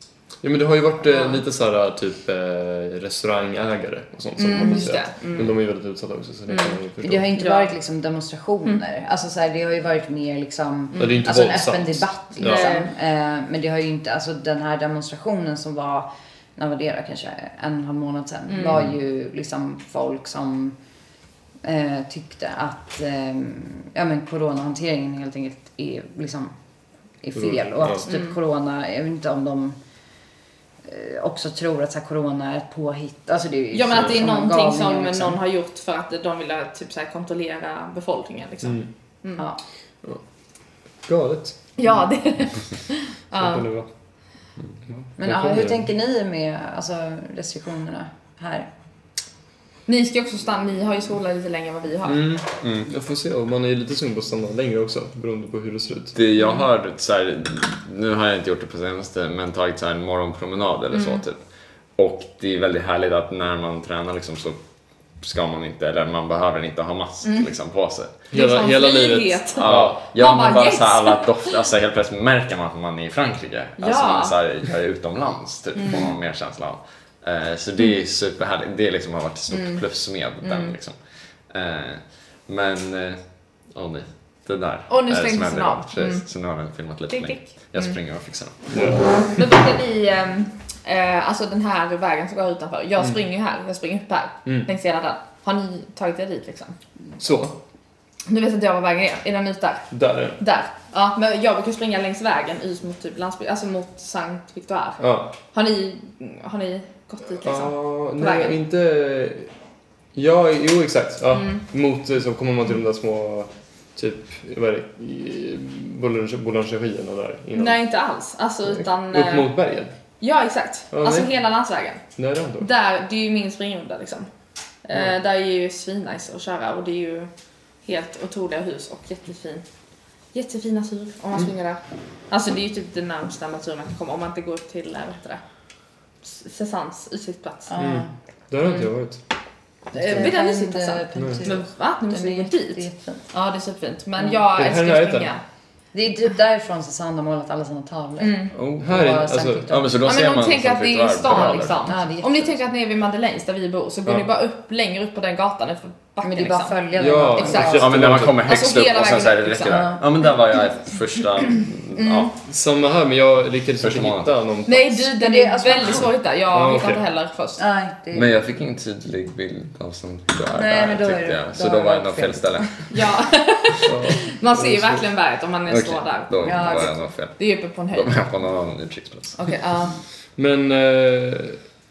Ja, men det har ju varit eh, lite så här typ eh, restaurangägare och sånt som har just protesterat. Men de är ju väldigt utsatta också så det kan man ju förstå. Det har ju inte Ja. varit liksom demonstrationer. Mm. Alltså så här, det har ju varit mer liksom... Ja, det är inte alltså en våldsamt. öppen debatt Ja. liksom. Eh, men det har ju inte... Alltså den här demonstrationen som var... När var det då? Kanske en och en halv månad sedan. Mm. Var ju liksom folk som eh, tyckte att eh, ja, men coronahanteringen helt enkelt är liksom är fel och att Ja. typ Mm. corona, jag vet inte om de eh, också tror att så här, corona är ett påhitt. Alltså det är ju Ja men att det är sådana någonting som galningar, liksom. någon har gjort för att de vill typ så här kontrollera befolkningen liksom. Mm. Ja. Galet. Ja, det... Så kan det vara. Men Då ja, kommer hur det. tänker ni med alltså, restriktionerna här? Ni ska ju också stanna, ni har ju skolan lite längre än vad vi har. Mm. Jag får se, och man är ju lite sugen på att stanna längre också beroende på hur det ser ut. Det jag har, så här, nu har jag inte gjort det på senaste, men tagit så här, en morgonpromenad eller så typ. Och det är väldigt härligt att när man tränar liksom, så ska man inte, eller man behöver inte ha mask liksom, på sig. Det är Hela, sån hela frihet. livet. Ja, ja Typ. Man men bara, bara yes! så här, alla dofter, alltså helt plötsligt märker man att man är i Frankrike. Alltså Ja. Mm. man så här, jag är utomlands typ, får man mer känsla av. Eh, så det är superhärligt, det liksom har varit ett stort Mm. plus med den liksom. Eh, men, eh, åh nej, det där. Och nu är det som slängdes den händer av. idag, precis. Så nu har den filmat lite Klick, längre. klick. Mm. Jag springer och fixar den. Men vad är ni, ehm, eh, alltså den här vägen som går utanför. Mm. Jag springer ju här, jag springer upp här. Längs hela den. Har ni tagit er dit liksom? Så, Nu vet inte jag vad vägen är, är den ut där? där är den. Där. Ja, men jag brukar springa längs vägen ut mot typ landsbygden, alltså mot Sankt Victoire. Ja. Har ni, har ni gått dit liksom? Ja, vägen. nej, inte... Ja, jo exakt. Ja. Mm. Mot eh, så kommer man till de där små, typ, vad är det, i- Boulange- boulangerierna där innan. Nej, inte alls. Alltså utan... Upp eh, mot bergen? Ja, exakt. Ja, alltså nej. hela landsvägen. Där är han då. Där, det är ju min springrunda liksom. Eh, där är ju svinnice att köra och det är ju helt otroliga hus och jättefin, jättefin natur om Mm. man springer där. Alltså det är ju typ det närmsta naturen man kan komma om man inte går upp till, eh, vad heter det, Cezannes utsiktsplats. Mm. Där har inte jag varit. Eh, Vid den utsiktsplats. Men va? Nu måste vi gå dit? Ja, det är superfint. Men Mm. jag Det är här älskar jag att äter. springa. Det är typ därifrån Susanne har målat alla sina tavlor. Mm. Här är Sankt alltså, Victor. Ja men så då Ja, ser men man de tänker som att det är Victoire i bra, stan liksom. Ja, det är jättefint. Om ni tänker att ni är vid Madeleines där vi bor så går Ja. ni bara upp längre upp på den gatan, för backen Men det är bara att liksom. följa ja, den. Exakt. Ja men när man kommer Alltså, högst upp hela och sen så är vägen det upp, räcker liksom. Mm. där. Ja men där var jag första, ja. Samma här, men jag lyckades Första inte månaden. hitta någon. Nej du, den det är är alltså- väldigt svår att hitta. Jag Ja, hittade okej. inte heller först. Nej, det Men jag fick ingen tydlig bild av som där, Nej, där men då är tyckte det- jag. då Så har Eh, då var det jag nog varit fel fel. ställe. Ja, man ser ju verkligen berget om man Okej, står där. då Ja, var det- jag nog fel. Det är ju uppe på en Då höjd. var jag på någon annan utkiksplats. Okej, ja. Men... Eh,